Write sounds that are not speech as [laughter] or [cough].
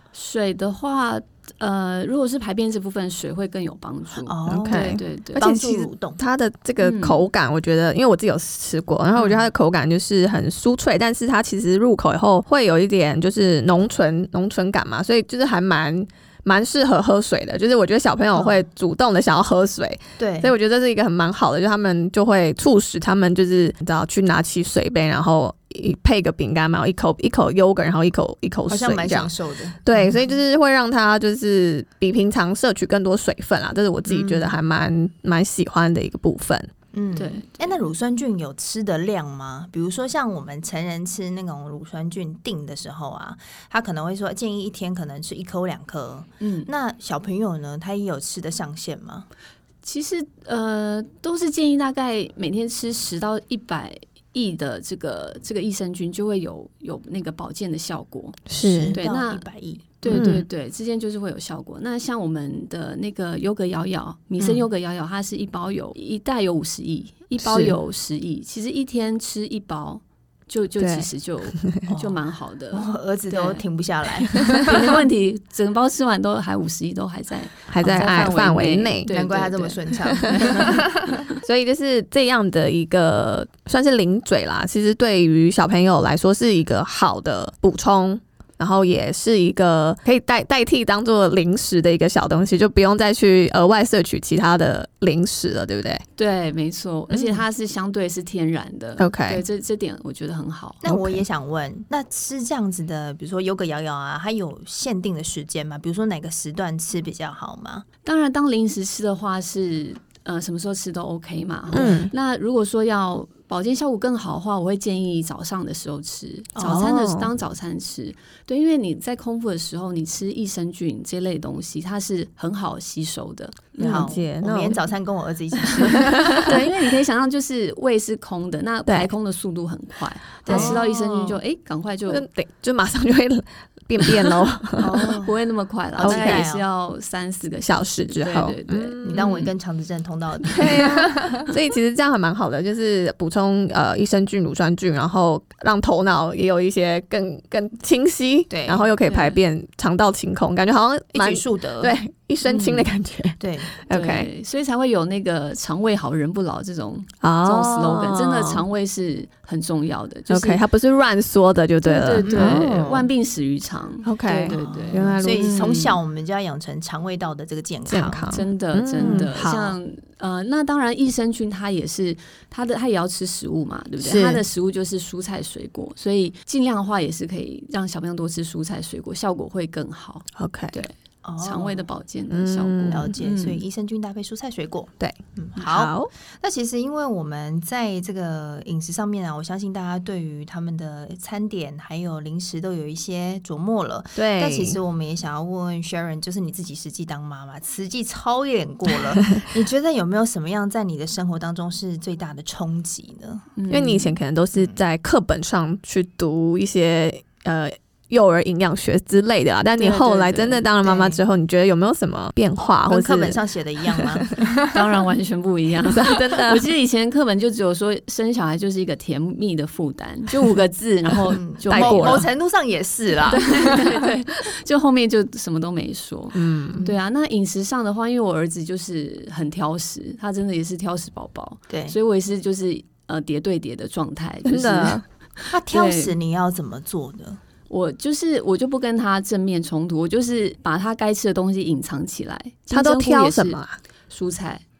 水的话，呃，如果是排便这部分，水会更有帮助。哦 OK 对对对而且，帮助其实蠕动。它的这个嗯口感，我觉得，因为我自己有吃过，然后我觉得它嗯的口感就是很酥脆，但是它其实入口以后会有一点就是浓醇浓醇感嘛，所以就是还蛮。蛮适合喝水的，就是我觉得小朋友会嗯主动的想要喝水，对所以，我觉得这是一个很蛮好的，就他们就会促使他们就是你知道去拿起水杯，然后一配个饼干嘛，一口一口优格，然后一口一口好水像蛮这样享。受的。嗯对，所以就是会让他就是比平常摄取更多水分啊，这是我自己觉得嗯还蛮蛮喜欢的一个部分。嗯对。哎、那乳酸菌有吃的量吗？比如说像我们成人吃那种乳酸菌锭的时候啊，他可能会说建议一天可能吃一颗两颗。嗯，那小朋友呢，他也有吃的上限吗？其实呃，都是建议大概每天吃十到一百亿的这个这个益生菌，就会有有那个保健的效果。是对那一百亿，对嗯对对，之间就是会有效果。那像我们的那个优格摇摇，米生嗯优格摇摇，它是一包有一袋有五十亿，一包是有十亿，其实一天吃一包。就就对哦其实 [laughs] 就就蛮好的， [laughs] 我哦儿子都对停不下来，没问题，整包吃完都还五十亿，都 [laughs] 还在还在哦在爱范围范围内内， [laughs] 对难怪他这么顺 [laughs] 畅。所以就是这样的一个算是零嘴啦。其实对于小朋友来说是一个好的补充。然后也是一个可以代代替当做零食的一个小东西，就不用再去额外摄取其他的零食了，对不对对，没错，而且它是相对是天然的。嗯？OK，对，这这点我觉得很好。那我 OK 也想问，那吃这样子的，比如说优格摇摇啊，它有限定的时间吗？比如说哪个时段吃比较好吗？当然，当零食吃的话是呃什么时候吃都 OK 嘛。嗯，那如果说要保健效果更好的话，我会建议早上的时候吃，哦早餐的、当早餐吃。对，因为你在空腹的时候，你吃益生菌这类东西，它是很好吸收的。 [laughs] 了好解我那明天我早餐跟我儿子一起吃。对，因为你可以想象，就是胃是空的，那对排空的速度很快，对对，吃到益生菌就哎，赶、快就就得就马上就会 [laughs] 便便 [laughs] 喽，哦不会那么快了，好啊大期待概也哦是要三四个小时之后，对对对嗯你当我跟肠子症通道的，对啊， [laughs] 所以其实这样还蛮好的，就是补充呃益生菌、乳酸菌，然后让头脑也有一些更更清晰，对然后又可以排便，肠道清空，感觉好像一蛮举数得。对一身轻的感觉。对， OK，对所以才会有那个“肠胃好人不老”这种哦 [laughs] 这种 slogan，、真的肠胃是很重要的，就是 OK，它不是乱说的就了。对对对，哦万病始于肠。 OK，对对对原来如所以此，从小我们就要养成肠胃道的这个健康。健康真的嗯，真的，好像呃，那当然，益生菌它也是它的，它也要吃食物嘛，对不是对？它的食物就是蔬菜水果，所以尽量的话也是可以让小朋友多吃蔬菜水果，效果会更好， OK，对哦嗯肠胃的保健的效果。嗯了解，嗯所以益生菌搭配蔬菜水果。对，嗯，好。，那其实因为我们在这个饮食上面啊，我相信大家对于他们的餐点还有零食都有一些琢磨了。对。但其实我们也想要问问 Sharon，就是你自己实际当妈妈，实际操演过 [laughs] 了，你觉得有没有什么样在你的生活当中是最大的冲击呢？因嗯因为你以前可能都是在课本上去读一些呃。幼儿营养学之类的啊，但你对对后来对真的当了妈妈之后，你觉得有没有什么变化，啊或跟者课本上写的一样 [laughs] 吗？当然完全不一 [laughs] 样。真的我记得以前课本就只有说生小孩就是一个甜蜜的负担，就五个字，然后就带后嗯过某了某程度上也是啦。对对，就后面就什么都没说。嗯，对啊，那饮食上的话，因为我儿子就是很挑食，他真的也是挑食宝宝，对，所以我也是就是呃叠对叠的状态，就真是的，那挑食你要怎么做呢？我就是我就不跟他正面冲突，我就是把他该吃的东西隐藏起来。他都金针菇挑也是什么啊？蔬菜？